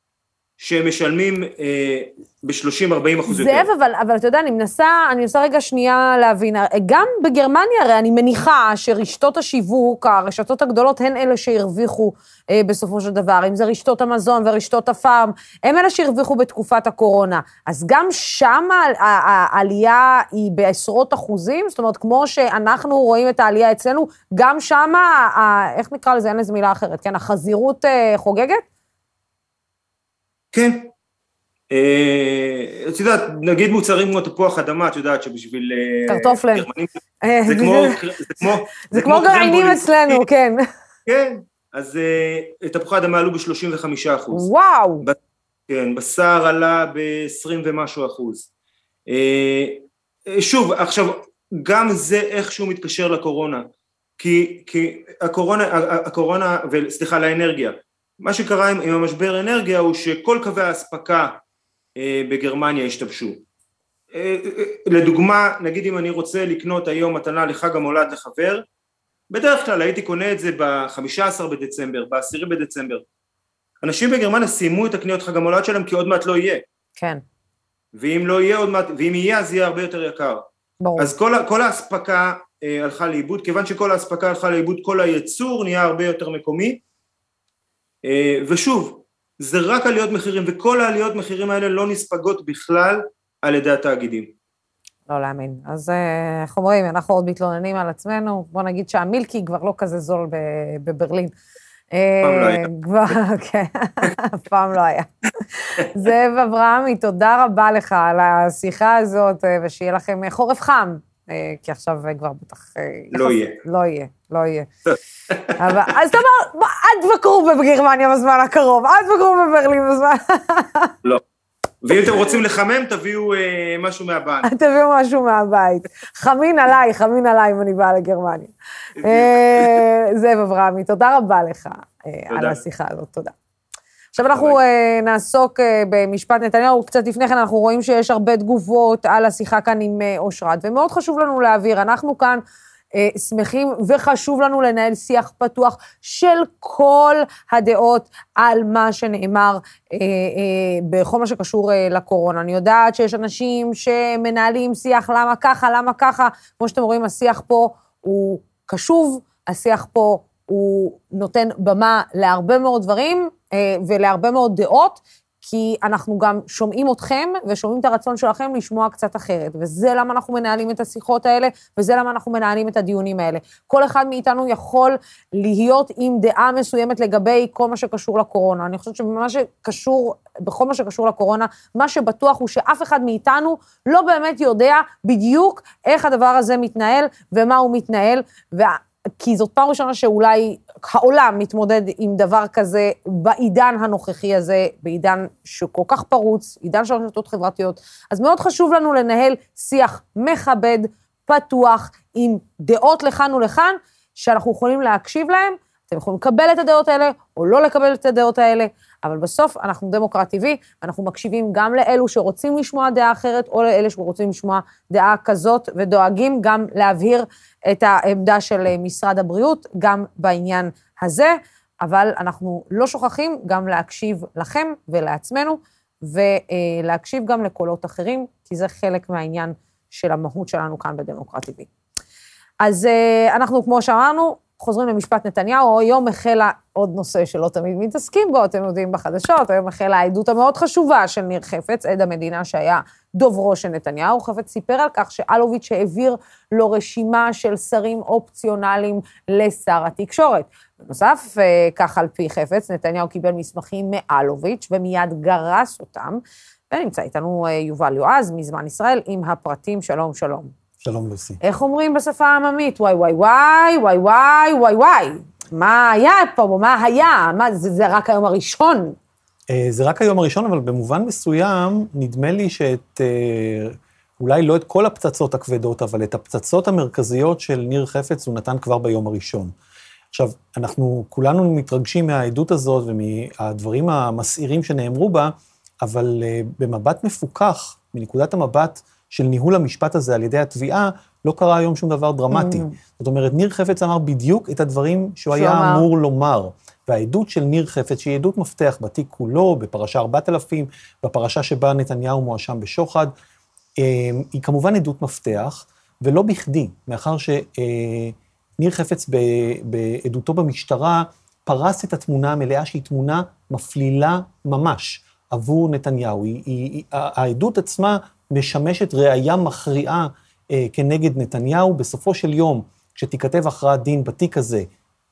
שהם משלמים אה, ב-30-40 אחוז יותר. זאב, אבל, אבל אתה יודע, אני מנסה, אני מנסה רגע שנייה להבין, גם בגרמניה הרי אני מניחה שרשתות השיווק, הרשתות הגדולות, הן אלה שהרוויחו אה, בסופו של דבר, אם זה רשתות המזון ורשתות הפארם, הם אלה שהרוויחו בתקופת הקורונה. אז גם שם העלייה היא בעשרות אחוזים, זאת אומרת, כמו שאנחנו רואים את העלייה אצלנו, גם שם, ה- איך נקרא לזה, אין לזה מילה אחרת, כן, החזירות אה, חוגגת? כן. אה, את יודעת, נגיד מוצרים כמו תפוח אדמה, את יודעת שבשביל... אה, קרטופלן. אה, זה כמו... זה כמו... זה כמו גרעינים. אצלנו, כן. כן, אז תפוחי אדמה עלו ב-35 אחוז. וואו. כן, בשר עלה ב-20 ומשהו אחוז. שוב, עכשיו, גם זה איכשהו מתקשר לקורונה. כי, כי הקורונה, הקורונה, וסליחה, לאנרגיה. מה שקרה עם, עם המשבר אנרגיה הוא שכל קווי האספקה בגרמניה השתבשו. אה, אה, לדוגמה, נגיד אם אני רוצה לקנות היום מתנה לחג המולד לחבר, בדרך כלל הייתי קונה את זה ב-15 בדצמבר, ב-10 בדצמבר. אנשים בגרמניה סיימו את הקניות חג המולד שלהם כי עוד מעט לא יהיה. כן, ואם לא יהיה עוד מעט, ואם יהיה אז יהיה הרבה יותר יקר. ברור. אז כל, כל האספקה אה, הלכה לאיבוד, כיוון שכל האספקה הלכה לאיבוד, כל הייצור נהיה הרבה יותר מקומי. אה, ושוב, זה רק עליות מחירים, וכל העליות מחירים האלה לא נספגות בכלל על ידי התאגידים. לא להאמין. אז אה, איך אומרים, אנחנו עוד מתלוננים על עצמנו, בוא נגיד שהמילקי כבר לא כזה זול בברלין. פעם לא אה, היה. כבר, כן, אף פעם לא היה. זאב אברהמי, תודה רבה לך על השיחה הזאת, אה, ושיהיה לכם אה, חורף חם, אה, כי עכשיו אה, כבר בטח... אה, לא יהיה. לא יהיה, לא יהיה. אבל, אז אתה אומר, אל תבקרו בגרמניה בזמן הקרוב, אל תבקרו בברלין בזמן... לא. ואם אתם רוצים לחמם, תביאו אה, משהו מהבנק. תביאו משהו מהבית. חמין עליי, חמין עליי אם אני באה לגרמניה. אה, זאב אברהמי, תודה רבה לך אה, תודה. על השיחה הזאת, תודה. עכשיו אנחנו אה, נעסוק אה, במשפט נתניהו, קצת לפני כן אנחנו רואים שיש הרבה תגובות על השיחה כאן עם אה, אושרת, ומאוד חשוב לנו להעביר, אנחנו כאן שמחים וחשוב לנו לנהל שיח פתוח של כל הדעות על מה שנאמר אה, אה, בכל מה שקשור אה, לקורונה. אני יודעת שיש אנשים שמנהלים שיח למה ככה, למה ככה, כמו שאתם רואים, השיח פה הוא קשוב, השיח פה הוא נותן במה להרבה מאוד דברים אה, ולהרבה מאוד דעות, כי אנחנו גם שומעים אתכם ושומעים את הרצון שלכם לשמוע קצת אחרת. וזה למה אנחנו מנהלים את השיחות האלה, וזה למה אנחנו מנהלים את הדיונים האלה. כל אחד מאיתנו יכול להיות עם דעה מסוימת לגבי כל מה שקשור לקורונה. אני חושבת שבמה שקשור, בכל מה שקשור לקורונה, מה שבטוח הוא שאף אחד מאיתנו לא באמת יודע בדיוק איך הדבר הזה מתנהל ומה הוא מתנהל, וה... כי זאת פעם ראשונה שאולי העולם מתמודד עם דבר כזה בעידן הנוכחי הזה, בעידן שכל כך פרוץ, עידן של רשתות חברתיות. אז מאוד חשוב לנו לנהל שיח מכבד, פתוח, עם דעות לכאן ולכאן, שאנחנו יכולים להקשיב להם. אתם יכולים לקבל את הדעות האלה או לא לקבל את הדעות האלה, אבל בסוף אנחנו דמוקרט טבעי, ואנחנו מקשיבים גם לאלו שרוצים לשמוע דעה אחרת, או לאלה שרוצים לשמוע דעה כזאת, ודואגים גם להבהיר את העמדה של אה, משרד הבריאות, גם בעניין הזה, אבל אנחנו לא שוכחים גם להקשיב לכם ולעצמנו, ולהקשיב גם לקולות אחרים, כי זה חלק מהעניין של המהות שלנו כאן בדמוקרט טבעי. אז אה, אנחנו, כמו שאמרנו, חוזרים למשפט נתניהו, היום החלה עוד נושא שלא תמיד מתעסקים בו, אתם יודעים בחדשות, היום החלה העדות המאוד חשובה של ניר חפץ, עד המדינה שהיה דוברו של נתניהו. חפץ סיפר על כך שאלוביץ' העביר לו רשימה של שרים אופציונליים לשר התקשורת. בנוסף, אה, כך על פי חפץ, נתניהו קיבל מסמכים מאלוביץ' ומיד גרס אותם. ונמצא איתנו אה, יובל יועז מזמן ישראל עם הפרטים. שלום, שלום. שלום, לוסי. איך אומרים בשפה העממית? וואי, וואי, וואי, וואי, וואי, וואי, וואי. מה היה פה? מה היה? מה, זה, זה רק היום הראשון. אה, זה רק היום הראשון, אבל במובן מסוים, נדמה לי שאת, אה, אולי לא את כל הפצצות הכבדות, אבל את הפצצות המרכזיות של ניר חפץ הוא נתן כבר ביום הראשון. עכשיו, אנחנו כולנו מתרגשים מהעדות הזאת ומהדברים המסעירים שנאמרו בה, אבל uh, במבט מפוכח, מנקודת המבט של ניהול המשפט הזה על ידי התביעה, לא קרה היום שום דבר דרמטי. Mm. זאת אומרת, ניר חפץ אמר בדיוק את הדברים שהוא היה אמר. אמור לומר. והעדות של ניר חפץ, שהיא עדות מפתח בתיק כולו, בפרשה 4000, בפרשה שבה נתניהו מואשם בשוחד, אה, היא כמובן עדות מפתח, ולא בכדי, מאחר שניר אה, חפץ בעדותו במשטרה פרס את התמונה המלאה, שהיא תמונה מפלילה ממש. עבור נתניהו. היא, היא, העדות עצמה משמשת ראייה מכריעה אה, כנגד נתניהו. בסופו של יום, כשתיכתב הכרעת דין בתיק הזה,